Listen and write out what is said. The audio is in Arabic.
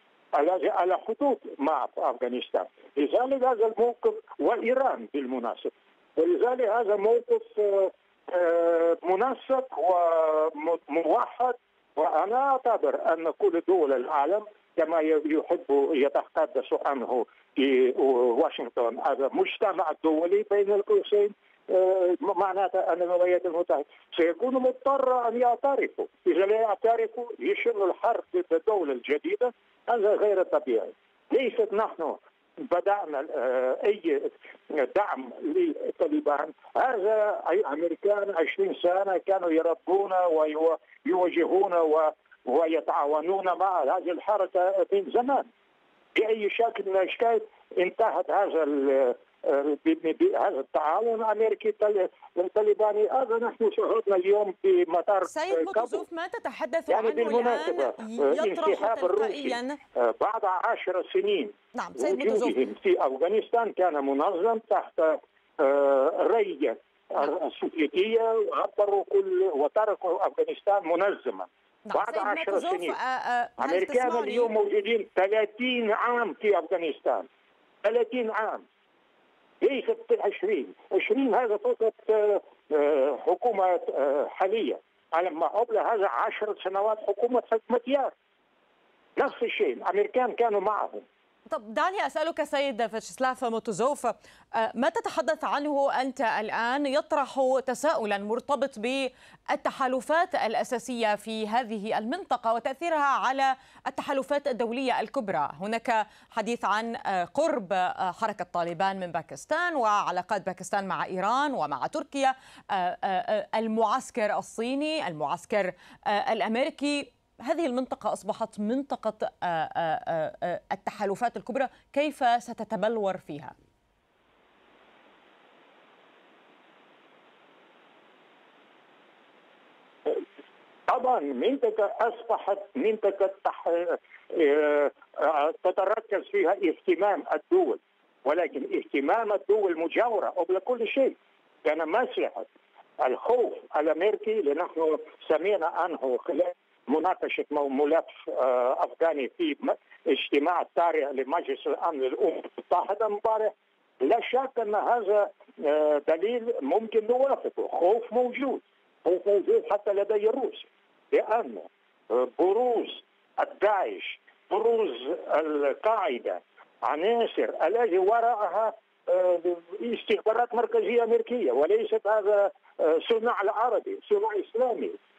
على حدود مع أفغانستان. لذلك هذا الموقف وإيران بالمناسبة. ولذلك هذا موقف منسق وموحد. وأنا أعتبر أن كل دول العالم كما يحب يتحدث عنه في واشنطن هذا مجتمع دولي بين القوسين. معناتها أن الولايات المتحدة سيكون مضطرة أن يعترفوا، إذا لا يعترفوا يشن الحرب ضد الدولة الجديدة هذا غير طبيعي. ليست نحن بدأنا أي دعم للطالبان. هذا الأمريكان 20 سنة كانوا يربون ويواجهون ويتعاونون مع هذه الحركة من زمان. بأي شكل من الأشكال انتهت هذا هذا التعاون الامريكي الطالباني هذا نحن شاهدنا اليوم في مطار سيد مكزوف ما تتحدث يعني عنه بالمناسبة يطرح تلقائيا بعد عشر سنين. نعم سيد مكزوف في أفغانستان كان منظم تحت رية السوفيتية وعبروا كل وتركوا أفغانستان منظما. نعم. بعد عشر سنين. أمريكان اليوم موجودين 30 عام في أفغانستان. 30 عام. ليست 20 20 هذا فقط حكومة حالية. على ما قبل هذا 10 سنوات حكومة حكمتيار. نفس الشيء. الأمريكان كانوا معهم. طب دعني أسألك سيد فيتشسلاف موتوزوف ما تتحدث عنه أنت الآن يطرح تساؤلا مرتبط بالتحالفات الأساسية في هذه المنطقة وتأثيرها على التحالفات الدولية الكبرى؟ هناك حديث عن قرب حركة طالبان من باكستان وعلاقات باكستان مع إيران ومع تركيا المعسكر الصيني المعسكر الأمريكي. هذه المنطقة أصبحت منطقة التحالفات الكبرى كيف ستتبلور فيها؟ طبعا منطقة أصبحت منطقة تح... تتركز فيها اهتمام الدول ولكن اهتمام الدول المجاورة قبل كل شيء كان مصلحة الخوف الأمريكي اللي نحن سمعنا عنه خلال مناقشة ملف أفغاني في اجتماع التاريخ لمجلس الأمن للأمم المتحدة امبارح لا شك أن هذا دليل ممكن نوافقه. خوف موجود. خوف موجود حتى لدي الروس. لأن بروز الداعش بروز القاعدة عناصر الذي وراءها استخبارات مركزية أمريكية وليست هذا صنع العربي صنع إسلامي.